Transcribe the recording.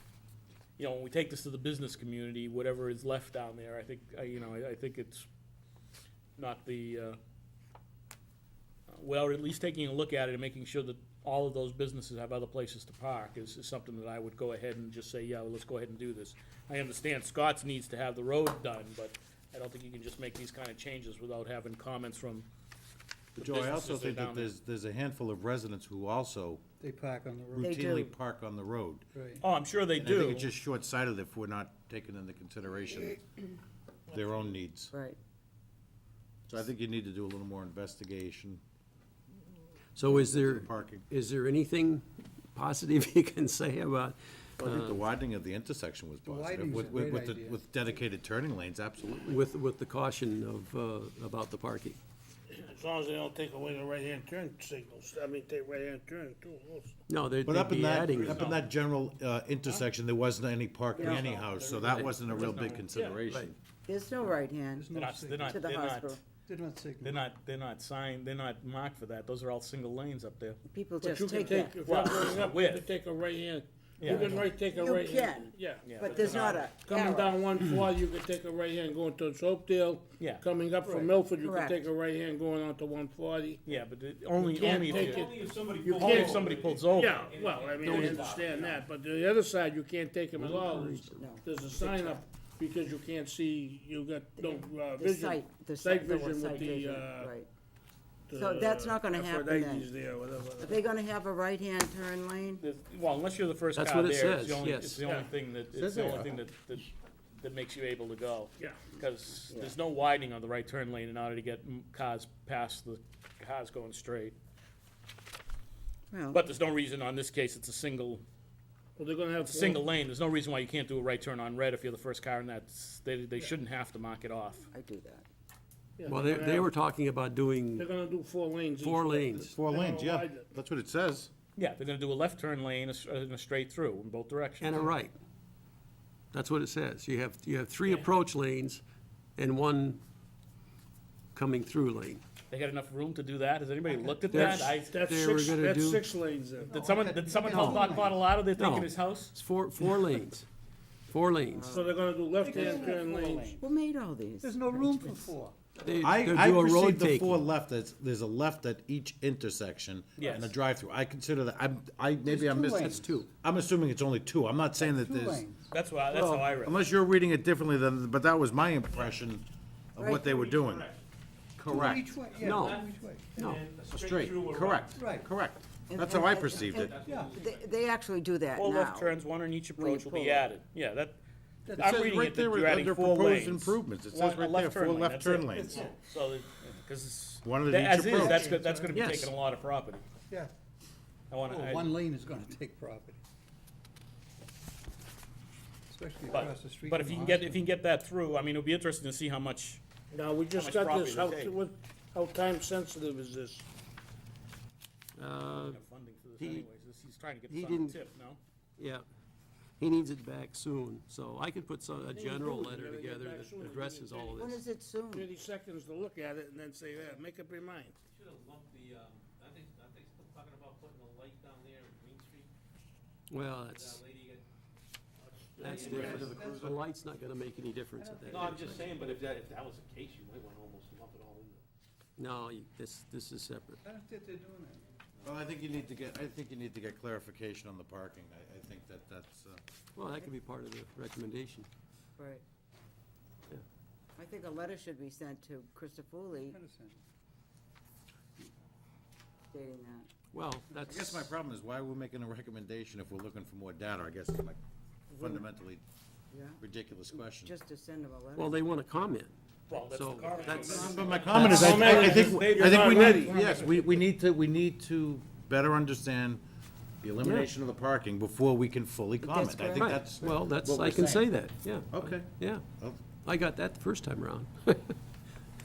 you know, when we take this to the business community, whatever is left down there, I think, I- you know, I, I think it's not the, uh, well, at least taking a look at it and making sure that all of those businesses have other places to park is, is something that I would go ahead and just say, yeah, well, let's go ahead and do this. I understand Scott's needs to have the road done, but I don't think you can just make these kind of changes without having comments from the Joe, I also businesses that are think that down there. there's, there's a handful of residents who also They park on the road, They routinely do. park on the road. right. Oh, I'm sure they And I think do. it's just short-sighted if we're not taking into consideration their own needs. Right. So I think you need to do a little more investigation, So is there, parking. is there anything positive you can say about, I think Uh-huh. the widening of the intersection was positive, widening's with, a with, great with the- idea. with dedicated turning lanes, absolutely. with, with the caution of, uh, about the parking? As long as they don't take away the right-hand turn signals, I mean, take right-hand turn too. also. No, they'd But they'd up in be that, adding, up in that general, uh, intersection, there wasn't any parking anyhow, so that wasn't a real big consideration. There's no right hand They're not, they're not, to the they're not, hospital. Did not they're signal. not, they're not signed, they're not marked for that. Those are all single lanes up there. People But you just can take take, that. if Well, I'm going up, you with. can take a right-hand, you Yeah. can right, take a You right-hand. can. Yeah. But there's not a Coming arrow. down one four, you can take a right-hand going towards Hopedale. Yeah. Coming up from Milford, you can Correct. take a right-hand going onto one forty. Yeah, but it- only, can't only take if it. you, If somebody You only if can't- somebody pulls over. Yeah, well, I mean, I understand that, but the other side, you can't take them at all. There's- No. There's a sign up because you can't see, you got no The uh, vision. sight, the Sight sight, the vision with sight the, vision, uh, right. the So that's not gonna happen then. Aphrodite's there, whatever. Are they gonna have a right-hand turn lane? There's- Well, unless you're the first That's car what it there, it's says, the only, yes. it's the only thing that, it's Says the they only are. thing that, that, that makes you able to go. Yeah. Because there's no widening on the right turn lane in order to get m- cars past the cars going straight. Well, But there's no reason on this case, it's a single, Well, they're gonna have. it's a single lane. There's no reason why you can't do a right turn on red if you're the first car and that's, they, they shouldn't have to mark it off. I do that. Yeah, well, they, they're gonna they have- were talking about They're doing gonna do four lanes. each four way. lanes. Four They're lanes, gonna yeah, widen it. that's what it says. Yeah, they're gonna do a left turn lane, a s- and a straight through in both directions. And a right. That's what it says. You have, you have three approach lanes and one coming through lane. They got enough room to do that? Has anybody looked at That's- that? I, That's They were six, gonna that's do- six lanes then. did someone, did someone help Doc Bottalato? They're taking his house? It's four, four lanes, four lanes. So they're gonna do left-hand turn lanes. Who made all these? There's no room for four. They, I, they'll I do a road perceive the four taking. left, as there's a left at each intersection and a Yes. drive-through. I consider that, I'm, I, maybe I'm two missing. lanes. That's two. I'm assuming it's only two. I'm not saying that Two there's, lanes. That's why, that's how I read it. unless you're reading it differently than, but that was my impression of what they were doing. Two Correct, each way, yeah, No. two each way. No, straight, correct, Right. correct. And- That's how I and- perceived it. and- Yeah. They, they actually do that now. Four left turns, one on each When you approach will be pull up. added. Yeah, that, It I'm says reading right it that there you're adding under four proposed lanes. improvements. It says One- right a left there, turn four lane, left that's turn it. lanes. That's so, because it's. One of that- each As is, approach. that's, go- that's gonna be Yes. taking a lot of property. Yeah. I wanna, Well, I, Oh, One lane is gonna take property. Especially but, across the street. but if from you can the get, if you can get that through, I mean, it'll be interesting to see how much, Now, we just much got property this, they how, take. what, how time sensitive is this? you know, funding for this anyways. This- He's trying to get he this on the didn't- tip, no? yeah. He needs it back soon, so I could put some, a general do, you letter gotta get together back soon, that you addresses gotta all of When this. is it soon? Thirty seconds to look at it and then say, yeah, make up your mind. Should have lumped the, um, I think, I think, still talking about putting a light down there in Green Street, Well, that that's, lady got. that's different. The light's not gonna make any difference at that. No, I'm just intersection. saying, but if that, if that was the case, you might wanna almost lump it all in there. No, you- this, this is separate. I don't think they're doing that. Well, I think you need to get, I think you need to get clarification on the parking. I, I think that that's, uh, Well, that could be part of the recommendation. Right. Yeah. I think a letter should be sent to Christopherly Medicine. stating that. Well, I that's. guess my problem is why we're making a recommendation if we're looking for more data, I guess, is my fundamentally Yeah. ridiculous question. Just to send them a letter. Well, they want to comment. Well, that's the So car. that's, But my comment is, I, I I think, I think we need, yes, we, we need to, we need to better understand the elimination of the parking before we can fully comment. I think right. that's. Well, that's, what I we're can say saying. that, yeah. Okay. Yeah. Well, I got that the first time around.